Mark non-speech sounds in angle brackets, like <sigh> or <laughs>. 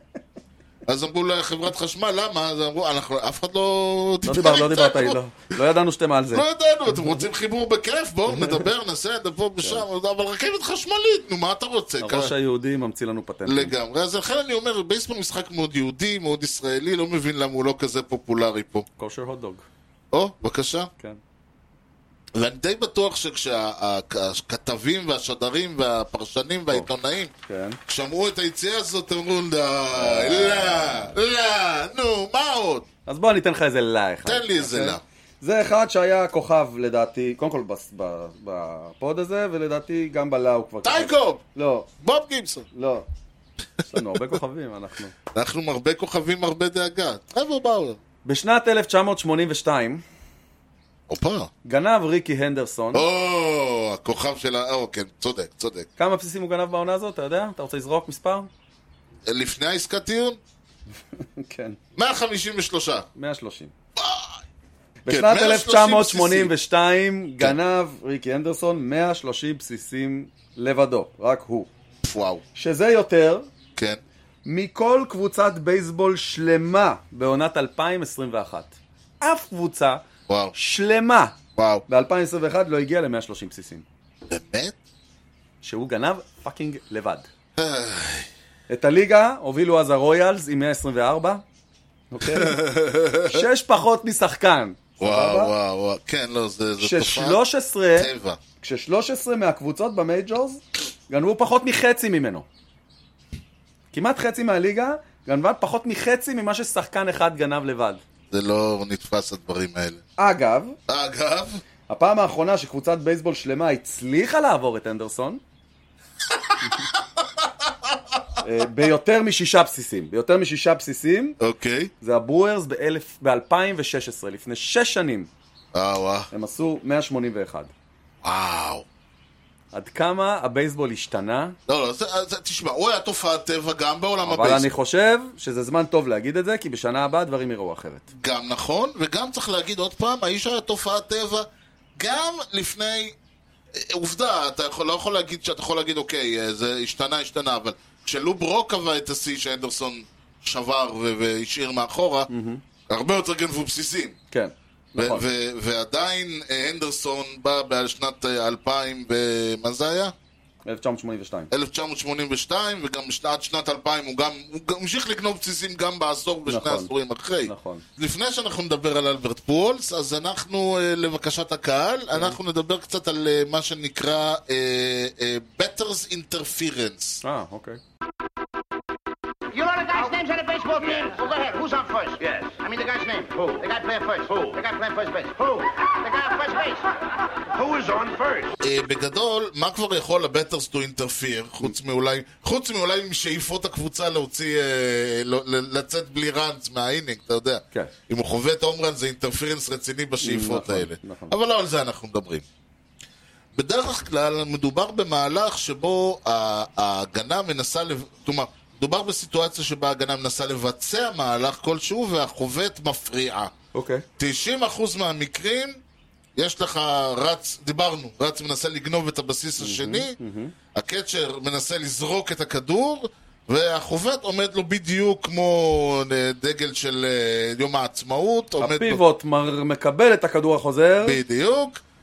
אז אמרו לחברת חשמל, למה? אז אמרו, אנחנו, אף אחד לא לא דיברת, <laughs> לא דיברת, איתנו." לא. לא ידענו שאתם על זה. לא ידענו, אתם רוצים חיבור בכיף? בואו נדבר, נעשה את זה פה ושם, אבל רכבת חשמלית, נו, מה אתה רוצה? הראש היהודי ממציא לנו פטנטים. כן. לגמרי, אז לכן אני אומר, בייסבול משחק מאוד יהודי, מאוד ישראלי, לא מבין למה הוא לא כזה פופולרי פה. כושר הוטדוג. או, בבקשה. כן. ואני די בטוח שכשהכתבים והשדרים והפרשנים והעיתונאים כן. שמעו את היציאה הזאת, אמרו, לה, לה, לה, נו, מה עוד? אז בוא אני אתן לך איזה לה אחד. תן לי איזה אוקיי? לה. זה אחד שהיה כוכב לדעתי, קודם כל בס- ב- בפוד הזה, ולדעתי גם בלה הוא כבר... טייקוב! לא, בוב גימסון. לא. יש לנו הרבה כוכבים, אנחנו. אנחנו עם הרבה כוכבים, הרבה דאגה. טרבור באואר. בשנת 1982 הופה. גנב ריקי הנדרסון. או, הכוכב של ה... או, כן, צודק, צודק. כמה בסיסים הוא גנב בעונה הזאת, אתה יודע? אתה רוצה לזרוק מספר? לפני העסקת טיעון? כן. 153. 130. כן, בשנת 130 1982 גנב ריקי הנדרסון 130 בסיסים לבדו, רק הוא. וואו. שזה יותר כן. מכל קבוצת בייסבול שלמה בעונת 2021. אף קבוצה וואו. שלמה וואו. ב-2021 לא הגיעה ל-130 בסיסים. באמת? שהוא גנב פאקינג לבד. את הליגה הובילו אז הרויאלס עם 124, <laughs> אוקיי? שש פחות משחקן. וואו, סבבה? וואו, וואו. כן, לא, זה זה תופעת ש-13, טבע. כש-13 מהקבוצות במייג'ורס גנבו פחות מחצי ממנו. כמעט חצי מהליגה גנבה פחות מחצי ממה ששחקן אחד גנב לבד. זה לא נתפס הדברים האלה. אגב, אגב, הפעם האחרונה שקבוצת בייסבול שלמה הצליחה לעבור את אנדרסון, אה, ביותר משישה בסיסים. ביותר משישה בסיסים, אוקיי. זה הברוארס ב-2016, לפני שש שנים. אה, וואו. הם עשו 181. וואו. עד כמה הבייסבול השתנה, לא, לא, זה- זה- תשמע, הוא היה תופעת טבע גם בעולם אבל הבייסבול. אני חושב שזה זמן טוב להגיד את זה, כי בשנה הבאה דברים יראו אחרת. גם נכון, וגם צריך להגיד עוד פעם, האיש היה תופעת טבע גם לפני... אה, עובדה, אתה יכול, לא יכול להגיד שאתה יכול להגיד, אוקיי, אה, זה השתנה, השתנה, אבל כשלוב רוק קבע את השיא שאנדרסון שבר ו- והשאיר מאחורה, הרבה יותר גנבו בסיסים. כן, ו- נכון. ו- ועדיין אה, הנדרסון בא בשנת אה, 2000, ב- מה זה היה? 1982. 1982, וגם בשנת- עד שנת 2000 הוא גם, הוא גם המשיך לגנוב בסיסים גם בעשור בשני נכון. עשורים אחרי. נכון. לפני שאנחנו נדבר על אלברט פולס, אז אנחנו, אה, לבקשת כן. הקהל, אנחנו נדבר קצת על אה, מה שנקרא אה, אה, Betters Interference. אה, אוקיי. You know the guy's names on the baseball team? Well, go ahead. Who's on first? Yes. I mean the guy's name. Who? The guy playing first. Who? The guy playing first base. Who? The guy on first base. Who is on first? אה, בגדול, מה כבר יכול ה-Betters to interfere, חוץ מאולי, חוץ מאולי משאיפות הקבוצה להוציא, אה, לא- ל- לצאת בלי ראנס מהאינינג, אתה יודע. כן. אם הוא חווה את ההומרן זה אינטרפרנס רציני בשאיפות נכון, האלה. נכון. אבל לא על זה אנחנו מדברים. בדרך כלל מדובר במהלך שבו ה- ההגנה מנסה, לב- כלומר, מדובר בסיטואציה שבה ההגנה מנסה לבצע מהלך כלשהו והחובט מפריעה. אוקיי. 90% מהמקרים, יש לך רץ, דיברנו, רץ מנסה לגנוב את הבסיס השני, הקצ'ר מנסה לזרוק את הכדור, והחובט עומד לו בדיוק כמו אה, דגל של אה, יום העצמאות, עומד לו הפיבוט מר- מקבל את הכדור החוזר, בדיוק.